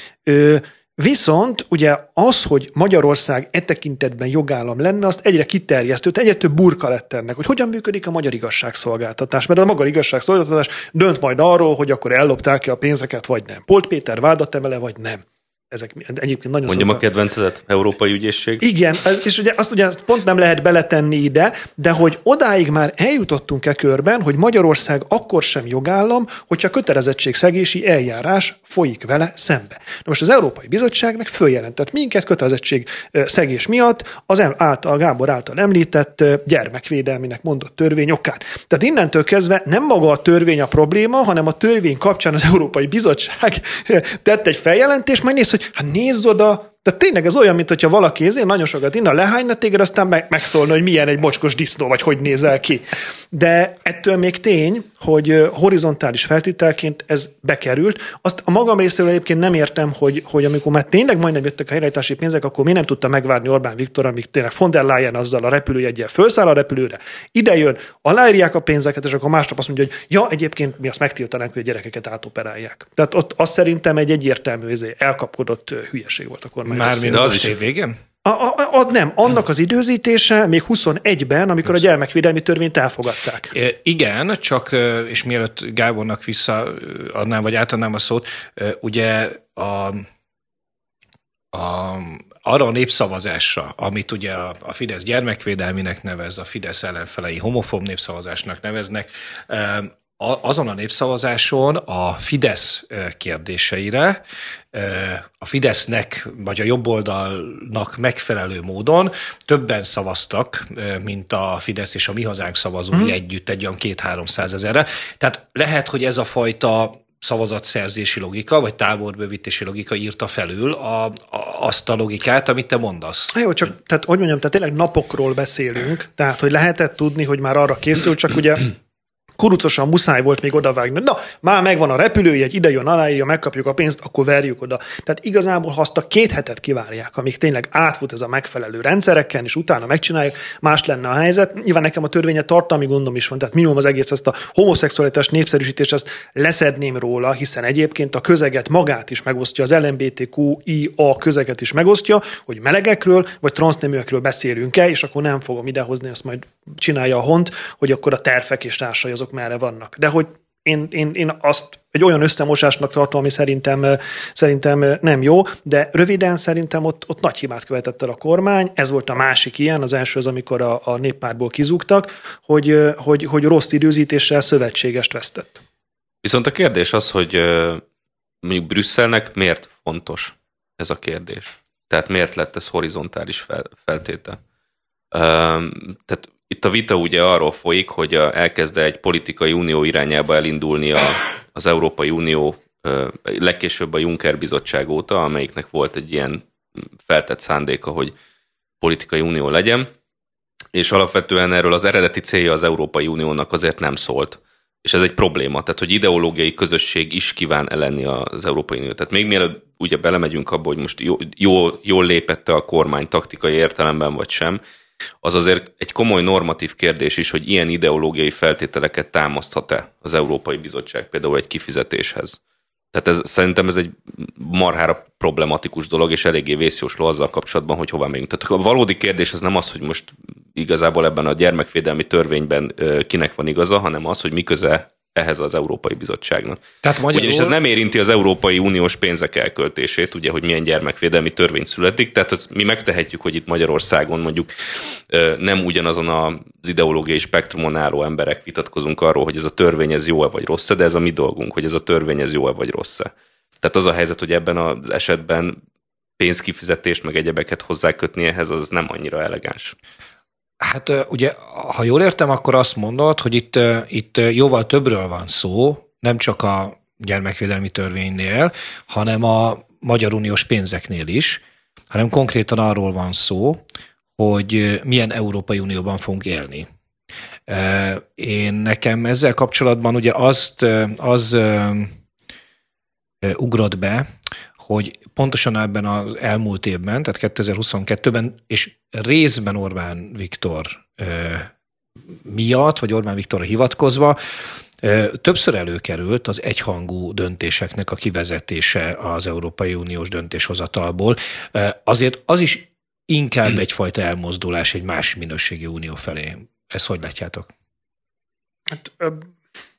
Ö, Viszont ugye az, hogy Magyarország e tekintetben jogállam lenne, azt egyre kiterjesztő, egyre több burka lett ennek, hogy hogyan működik a magyar igazságszolgáltatás. Mert a maga igazságszolgáltatás dönt majd arról, hogy akkor ellopták-e a pénzeket, vagy nem. Polt Péter vádat emele, vagy nem ezek egyébként nagyon Mondjam a kedvencedet, Európai Ügyészség. Igen, és ugye azt ugye azt pont nem lehet beletenni ide, de hogy odáig már eljutottunk-e körben, hogy Magyarország akkor sem jogállam, hogyha kötelezettségszegési eljárás folyik vele szembe. Na most az Európai Bizottság meg följelentett minket kötelezettség szegés miatt az által, Gábor által említett gyermekvédelminek mondott törvény okán. Tehát innentől kezdve nem maga a törvény a probléma, hanem a törvény kapcsán az Európai Bizottság tett egy feljelentést, majd néz, hogy hát nézz oda, tehát tényleg ez olyan, mint hogyha valaki ezért nagyon sokat inna, lehányna téged, aztán meg, megszólna, hogy milyen egy mocskos disznó, vagy hogy nézel ki. De ettől még tény, hogy horizontális feltételként ez bekerült. Azt a magam részéről egyébként nem értem, hogy, hogy amikor már tényleg majdnem jöttek a helyreállítási pénzek, akkor mi nem tudta megvárni Orbán Viktor, amíg tényleg von der Leyen azzal a repülőjegyel felszáll a repülőre, ide jön, aláírják a pénzeket, és akkor másnap azt mondja, hogy ja, egyébként mi azt megtiltanánk, hogy a gyerekeket átoperálják. Tehát ott azt szerintem egy egyértelmű, elkapkodott hülyeség volt a kormány. Mármint az is év végén? A, a, a, nem, annak az időzítése még 21-ben, amikor a gyermekvédelmi törvényt elfogadták. E, igen, csak, és mielőtt Gábornak visszaadnám, vagy átadnám a szót, ugye a, a, arra a népszavazásra, amit ugye a, a Fidesz gyermekvédelminek nevez, a Fidesz ellenfelei homofób népszavazásnak neveznek, azon a népszavazáson a Fidesz kérdéseire, a Fidesznek vagy a jobboldalnak megfelelő módon többen szavaztak, mint a Fidesz és a Mi Hazánk szavazói hmm. együtt, egy olyan két-háromszáz ezerre. Tehát lehet, hogy ez a fajta szavazatszerzési logika, vagy táborbővítési logika írta felül a, a, azt a logikát, amit te mondasz. Jó, csak tehát, hogy mondjam, tehát tényleg napokról beszélünk, tehát hogy lehetett tudni, hogy már arra készül, csak ugye kurucosan muszáj volt még odavágni. Na, már megvan a repülőjegy, ide jön, aláírja, megkapjuk a pénzt, akkor verjük oda. Tehát igazából, ha azt a két hetet kivárják, amíg tényleg átfut ez a megfelelő rendszereken, és utána megcsináljuk, más lenne a helyzet. Nyilván nekem a törvénye tartalmi gondom is van, tehát minimum az egész ezt a homoszexualitás népszerűsítést ezt leszedném róla, hiszen egyébként a közeget magát is megosztja, az LMBTQIA közeget is megosztja, hogy melegekről vagy transzneműekről beszélünk-e, és akkor nem fogom idehozni, azt majd csinálja a hont, hogy akkor a terfek és társai azok merre vannak. De hogy én, én, én azt egy olyan összemosásnak tartom, ami szerintem, szerintem nem jó, de röviden szerintem ott, ott nagy hibát követett el a kormány. Ez volt a másik ilyen, az első az, amikor a, a néppártból kizúgtak, hogy, hogy, hogy rossz időzítéssel szövetségest vesztett. Viszont a kérdés az, hogy mondjuk Brüsszelnek miért fontos ez a kérdés? Tehát miért lett ez horizontális fel, feltétel? Tehát itt a vita ugye arról folyik, hogy elkezde egy politikai unió irányába elindulni a, az Európai Unió legkésőbb a Juncker bizottság óta, amelyiknek volt egy ilyen feltett szándéka, hogy politikai unió legyen, és alapvetően erről az eredeti célja az Európai Uniónak azért nem szólt. és ez egy probléma, tehát hogy ideológiai közösség is kíván ellenni az Európai Unió. Tehát még mielőtt ugye belemegyünk abba, hogy most jól, jól lépette a kormány taktikai értelemben vagy sem, az azért egy komoly normatív kérdés is, hogy ilyen ideológiai feltételeket támaszthat-e az Európai Bizottság például egy kifizetéshez. Tehát ez, szerintem ez egy marhára problematikus dolog, és eléggé vészjósló azzal kapcsolatban, hogy hova megyünk. Tehát a valódi kérdés az nem az, hogy most igazából ebben a gyermekvédelmi törvényben kinek van igaza, hanem az, hogy mi köze ehhez az Európai Bizottságnak. Tehát magyarul... Ugyanis ez nem érinti az Európai Uniós pénzek elköltését, ugye, hogy milyen gyermekvédelmi törvény születik, tehát mi megtehetjük, hogy itt Magyarországon mondjuk nem ugyanazon az ideológiai spektrumon álló emberek vitatkozunk arról, hogy ez a törvény ez jó-e vagy rossz de ez a mi dolgunk, hogy ez a törvény ez jó-e vagy rossz. Tehát az a helyzet, hogy ebben az esetben pénzkifizetést, meg egyebeket hozzákötni ehhez, az nem annyira elegáns. Hát ugye, ha jól értem, akkor azt mondod, hogy itt, itt jóval többről van szó, nem csak a gyermekvédelmi törvénynél, hanem a Magyar Uniós pénzeknél is, hanem konkrétan arról van szó, hogy milyen Európai Unióban fogunk élni. Én nekem ezzel kapcsolatban ugye azt, az ugrott be, hogy pontosan ebben az elmúlt évben, tehát 2022-ben, és részben Orbán Viktor miatt, vagy Orbán Viktorra hivatkozva, Többször előkerült az egyhangú döntéseknek a kivezetése az Európai Uniós döntéshozatalból. Azért az is inkább egyfajta elmozdulás egy más minőségi unió felé. Ezt hogy látjátok? Hát